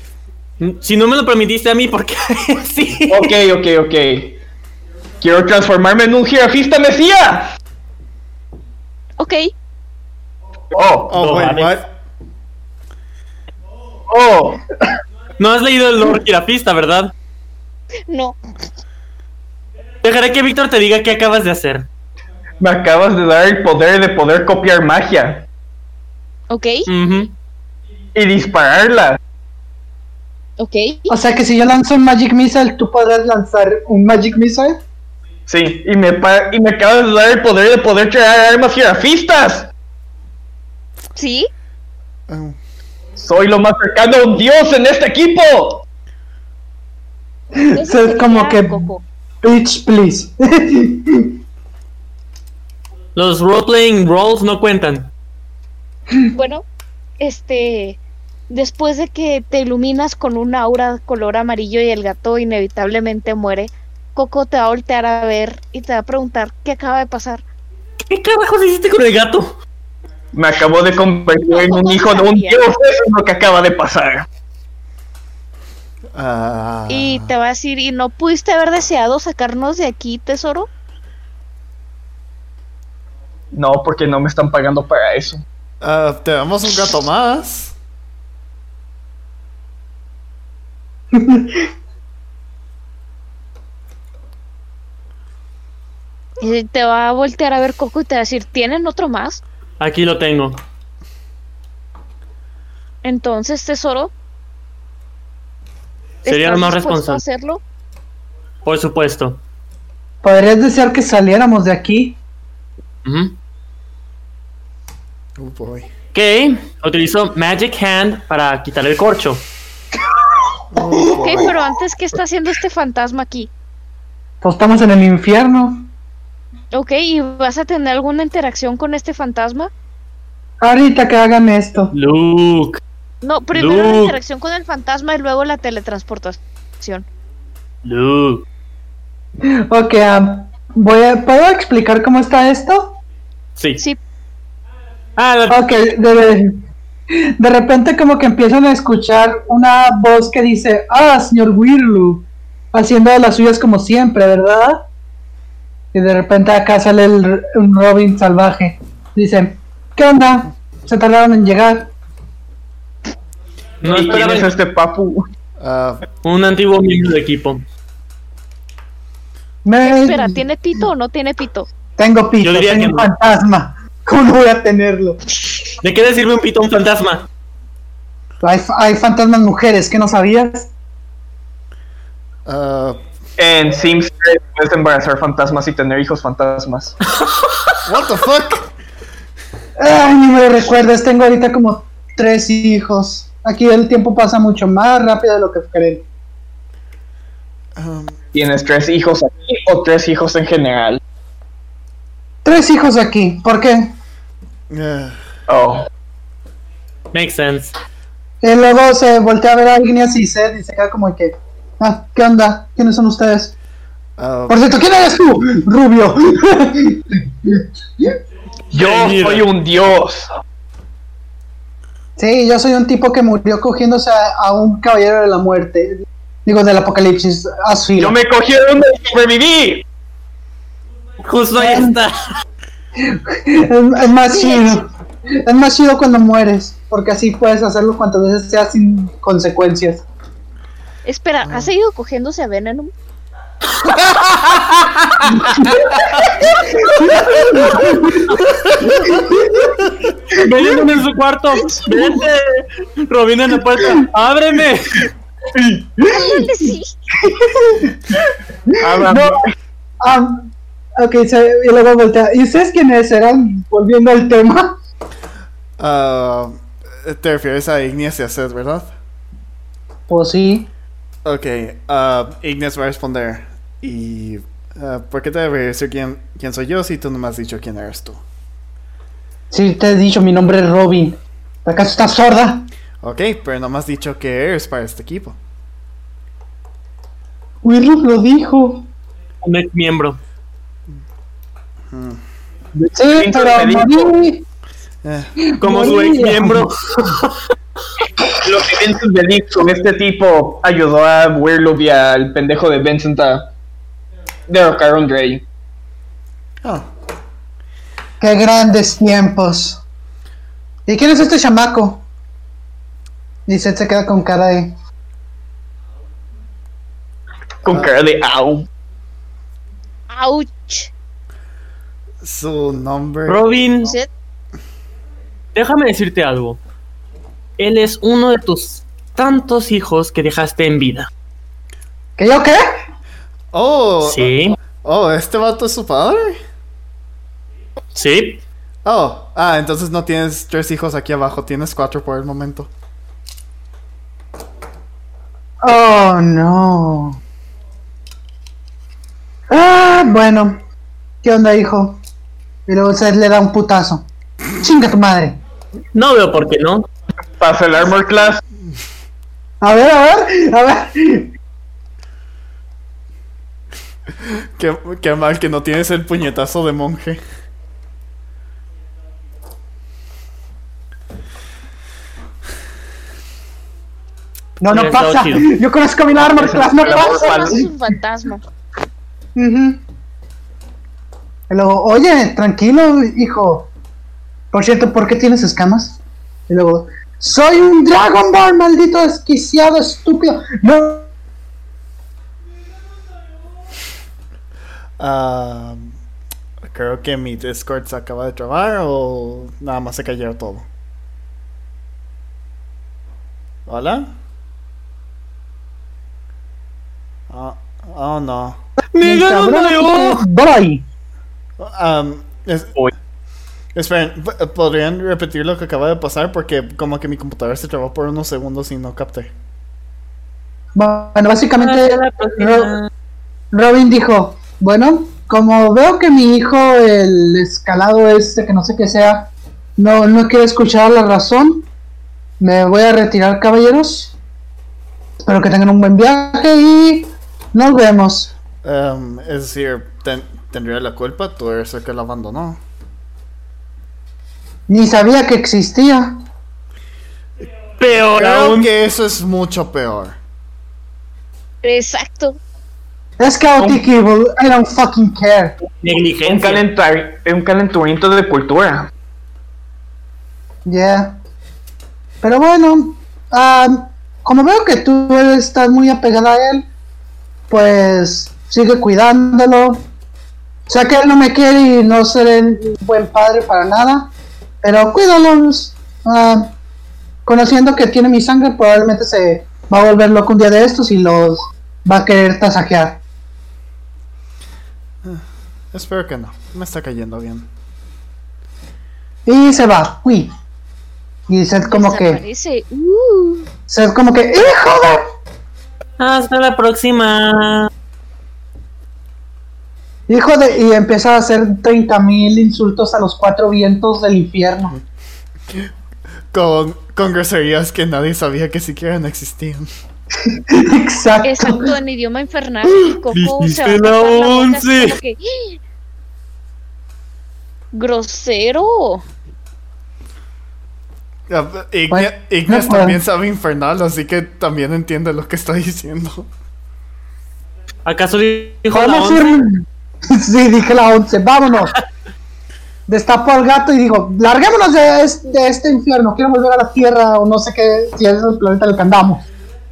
Si no me lo permitiste a mí, ¿por qué? sí. Ok, ok, ok. Quiero transformarme en un jirafista mesías. Ok, Oh, Oh, No, wait, vale. what? oh. No has leído el Lord Girafista, ¿verdad? no. Dejaré que Víctor te diga qué acabas de hacer. Me acabas de dar el poder de poder copiar magia Ok, Ujú. y dispararla. Ok. O sea que si yo lanzo un Magic Missile, tú podrás lanzar un Magic Missile. Sí, y me, pa- y me acabas de dar el poder de poder crear armas jirafistas. Sí. Oh. Soy lo más cercano a un dios en este equipo. eso O sea, es sería como que- Coco. Bitch, please. Los role-playing roles no cuentan. Bueno, este. Después de que te iluminas con un aura color amarillo y el gato inevitablemente muere, Coco te va a voltear a ver y te va a preguntar qué acaba de pasar. ¿Qué carajos hiciste con el gato? Me acabo de convertir en un hijo de un dios. Eso es lo que acaba de pasar. Ah. Y te va a decir, ¿y no pudiste haber deseado sacarnos de aquí, tesoro? No, porque no me están pagando para eso. Ah, te damos un gato más. Y te va a voltear a ver Coco y te va a decir, ¿tienen otro más? Aquí lo tengo. Entonces, tesoro. Sería lo ¿estás más dispuesto a responsable. hacerlo? Por supuesto. ¿Podrías desear que saliéramos de aquí? Ujú. Oh boy. Ok, utilizo Magic Hand para quitar el corcho. Oh Ok, boy. pero antes, ¿qué está haciendo este fantasma aquí? Pues estamos en el infierno. Ok, ¿y vas a tener alguna interacción con este fantasma? Ahorita que hagan esto. Luke. No, primero la Luke. interacción con el fantasma y luego la teletransportación. Luke. Ok, am, voy a, ¿puedo explicar cómo está esto? Sí. Sí, Ah, la- Ok, de, de repente como que empiezan a escuchar una voz que dice, ah, señor Wirlu, haciendo de las suyas como siempre, ¿verdad? Y de repente acá sale el- un Robin salvaje. Dicen, ¿qué onda? Se tardaron en llegar. no ¿Y quién esperaba es este papu? Ah, un antiguo miembro del equipo. Me- espera, ¿tiene pito o no tiene pito? Tengo pito, Yo diría tengo que un no. fantasma. ¿Cómo no voy a tenerlo? ¿De qué le sirve un pitón fantasma? Hay, hay fantasmas mujeres, ¿qué no sabías? ah, En Sims 3 puedes embarazar fantasmas y tener hijos fantasmas. what the fuck? Ay, ni me lo recuerdes, tengo ahorita como tres hijos. Aquí el tiempo pasa mucho más rápido de lo que creen. Um, Tienes tres hijos aquí o tres hijos en general. Tres hijos aquí, ¿por qué? ah, Oh. Makes sense. Y Eh, luego se voltea a ver a Igneas y Seth y se queda como que, ah, ¿qué onda? ¿Quiénes son ustedes? ah, Por cierto, ¿quién eres tú? Rubio. Yo Mira. soy un dios. sí, yo soy un tipo que murió cogiéndose a, a un caballero de la muerte. Digo, del apocalipsis, así. Yo me cogí de donde sobreviví. Justo ahí está. Es, es más chido. Es más chido cuando mueres, porque así puedes hacerlo cuantas veces sea sin consecuencias. Espera, ¿ha seguido cogiéndose a Venom? Venom en su cuarto. Vete. Robin en la puerta. ¡Ábreme! Ándale, sí. Ábrame. Ah, ok, se, y luego voltea. ¿Y ustedes quiénes eran? Volviendo al tema. ah, te refieres a Ignis y a Seth, ¿verdad? Pues sí. Ok, ah, Ignis va a responder. ¿Y ah, por qué te debería decir quién, quién soy yo si tú no me has dicho quién eres tú? Sí, te he dicho, mi nombre es Robin. ¿Acaso estás sorda? Ok, pero no me has dicho qué eres para este equipo. Wirrup lo dijo. Un ex miembro. Mm, Sí, Pinto pero me dijo. morí. eh, Como su ex miembro. Lo que Vincent me dijo, este tipo ayudó a Weirloop y al pendejo de Vincent a derrocar a un Grey. ah, Qué grandes tiempos. ¿Y quién es este chamaco? Y Seth se queda con cara de. Ah. Con cara de au. Ouch. su nombre. Robin, Seth, déjame decirte algo. Él es uno de tus tantos hijos que dejaste en vida. ¿Que yo qué? Oh, Sí, oh, ¿este vato es su padre? sí. Oh, ah, entonces no tienes tres hijos aquí abajo, tienes cuatro por el momento. Oh, no. Ah, bueno. ¿Qué onda, hijo? Y luego Seth le da un putazo. Chinga tu madre. No veo por qué no. Pasa el Armor Class. A ver, a ver, a ver. Qué, qué mal que no tienes el puñetazo de monje. No, no Hubiera estado pasa. chido. Yo conozco mi armor class, no El amor pasa. palo. Eso es un fantasma. Ujú. Y luego, oye, tranquilo, hijo. Por cierto, ¿por qué tienes escamas? Y luego, soy un Dragonborn, maldito desquiciado, estúpido. No, Ah, creo que mi Discord se acaba de trabar o nada más se cayó todo. ¿Hola? Ah, oh no. ¡Me ganó cabrón, de ojo! hijo, voy. Um, es- Uy. esperen, p- ¿podrían repetir lo que acaba de pasar? Porque como que mi computadora se trabó por unos segundos y no capté. Bueno, básicamente Hasta Ah, la próxima. Robin dijo, bueno, como veo que mi hijo, el escalado este, que no sé qué sea, no, no quiere escuchar la razón, me voy a retirar, caballeros. Espero que tengan un buen viaje y nos vemos. Um, es decir, ten- tendría la culpa, tú eres el que la abandonó. Ni sabía que existía. Peor Creo aún. que eso es mucho peor. Exacto. Es chaotic evil, I don't fucking care. Un, Negligencia. calentar, un calentamiento de cultura. Yeah. Pero bueno, ah, como veo que tú estás muy apegada a él, pues sigue cuidándolo. Sé que él no me quiere y no seré un buen padre para nada, pero cuídalo. ah, conociendo que tiene mi sangre, probablemente se va a volver loco un día de estos y los va a querer tasajear. Espero que no, me está cayendo bien. Y se va, uy. Y Seth como que, Desaparece. Uh. Seth como que, ¡hijo de Hasta la próxima. Hijo de, y empieza a hacer 30.000 insultos a los cuatro vientos del infierno. Con, con groserías que nadie sabía que siquiera no existían. Exacto. Exacto, en idioma infernal. y Coco se va a Dijiste la tapar la boca así once. como que, "Ih, Grosero. Ah, Ignia- Bueno, Ignis no puedo. también sabe infernal, así que también entiende lo que está diciendo. ¿Acaso dijo la Vamos a once? ir- Sí, dije la 11, vámonos. Destapó al gato y dijo, larguémonos de, es- de este infierno, quiero volver a la tierra o no sé qué, si es el planeta del que andamos.